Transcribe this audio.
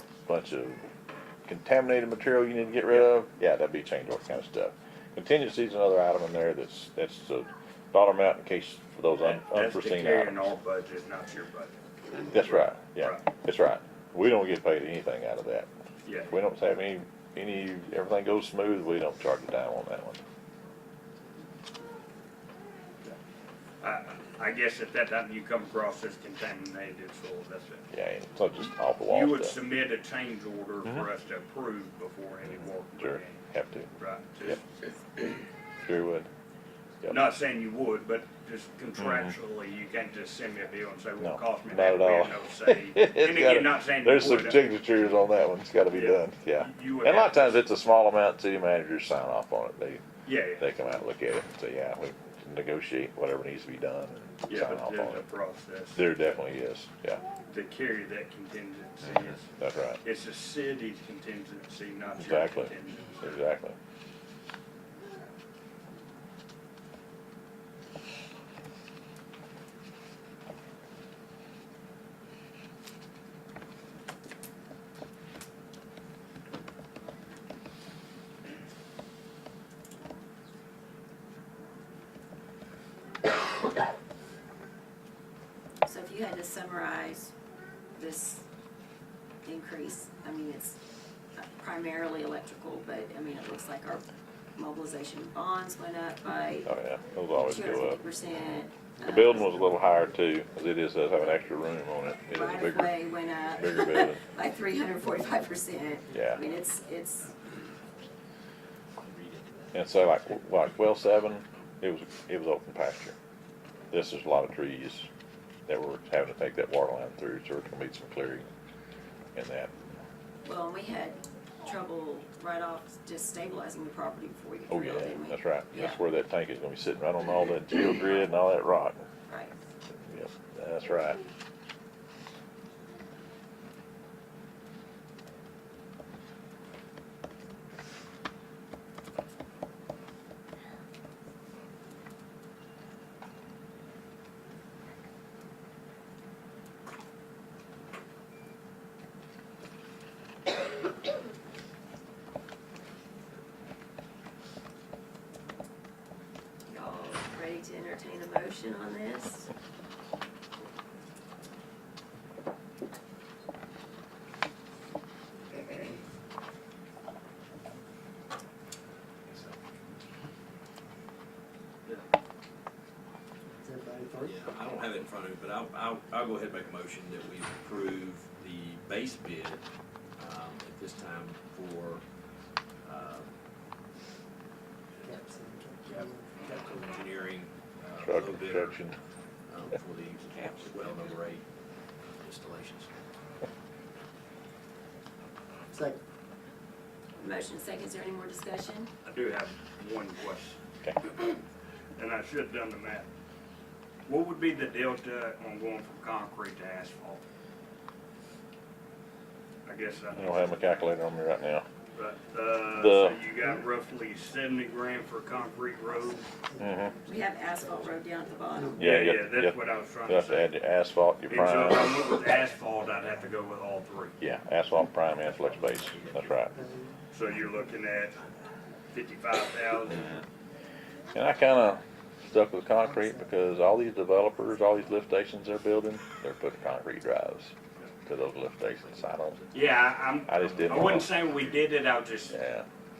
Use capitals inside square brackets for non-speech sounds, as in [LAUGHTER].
bunch of contaminated material you need to get rid of, yeah, that'd be change order kind of stuff. Contingency's another item in there that's, that's the dollar amount in case for those un- That- unforeseen That's to carry items. our budget, not your budget. That's right, yeah, Right. that's right. We don't get paid anything out of that. Yeah. We don't have any, any, everything goes smooth, we don't charge a dime on that one. I, I guess at that time you come across this contaminated soil, that's it. Yeah, and it's not just off the You wall would stuff. submit a change order for us to approve before any work Mm-hmm. Sure, began. have to, Right, Yep. just, sure would. Yep. Mm-hmm. not saying you would, but just contractually, you can't just send me a bill and say, well, No, it cost me not that, at we all. have no [LAUGHS] say. It's And gotta- again, not saying you would. There's some signatures on that one, it's gotta be Yeah. done, yeah. You And would a lot have of to- times it's a small amount, city managers sign off on it, they, Yeah, yeah, they come out, and look at it, and say, yeah, we can negotiate whatever needs to be done, and yeah, sign but off there's on a it. process There definitely is, yeah, to carry that contingency. Mm-hmm. It's- that's right, It's the city's contingency, not your Exactly. contingency. exactly. So if you had to summarize this increase, I mean, it's primarily electrical, but I mean, it looks like our mobilization bonds went up by Oh, yeah, those two always hundred go fifty up. percent. The building was a little higher too, as it is, does have an extra room on it, it is a uh, Right of bigger, way went up bigger building. [LAUGHS] by three hundred forty-five percent. Yeah. I mean, it's, it's, And so like, w- like well seven, it was, it was open pasture. This is a lot of trees that were having to take that water line through, so it's gonna be some clearing in that. well, and we had trouble right off just stabilizing the property before we Oh, could drill, yeah, didn't we? that's right. Yeah. That's where that tank is gonna be sitting, right on all that geogrid and all that rock. Right. Yep, that's right. Y'all ready to entertain a motion on this? Everybody through? Yeah, I don't have it in front of me, but I'll, I'll, I'll go ahead and make a motion that we approve the base bid, um, at this time for, uh, capital engineering, uh, Truck low bidder, construction. um, for the caps, well, number eight installations. Second. Motion second, is there any more discussion? I do have one question. And I should have done the math. What would be the delta on going from concrete to asphalt? I guess I, I don't have my calculator on me right now. but, uh, so The- you got roughly seventy grand for concrete roads? Mm-hmm. We have asphalt road down at the bottom. Yeah, you Yeah, have to- you that's have- what I was trying you to have to say. add your asphalt, your And so if I prime. went with asphalt, I'd have to go with all three. Yeah, asphalt, prime, and flex base. That's right. So you're looking at fifty-five thousand, And I kinda stuck with concrete because all these developers, all these lift stations they're building, they're putting concrete drives to those lift stations. I don't, yeah, I- I'm, I just didn't I wanna- wouldn't say we did it, I was just, yeah,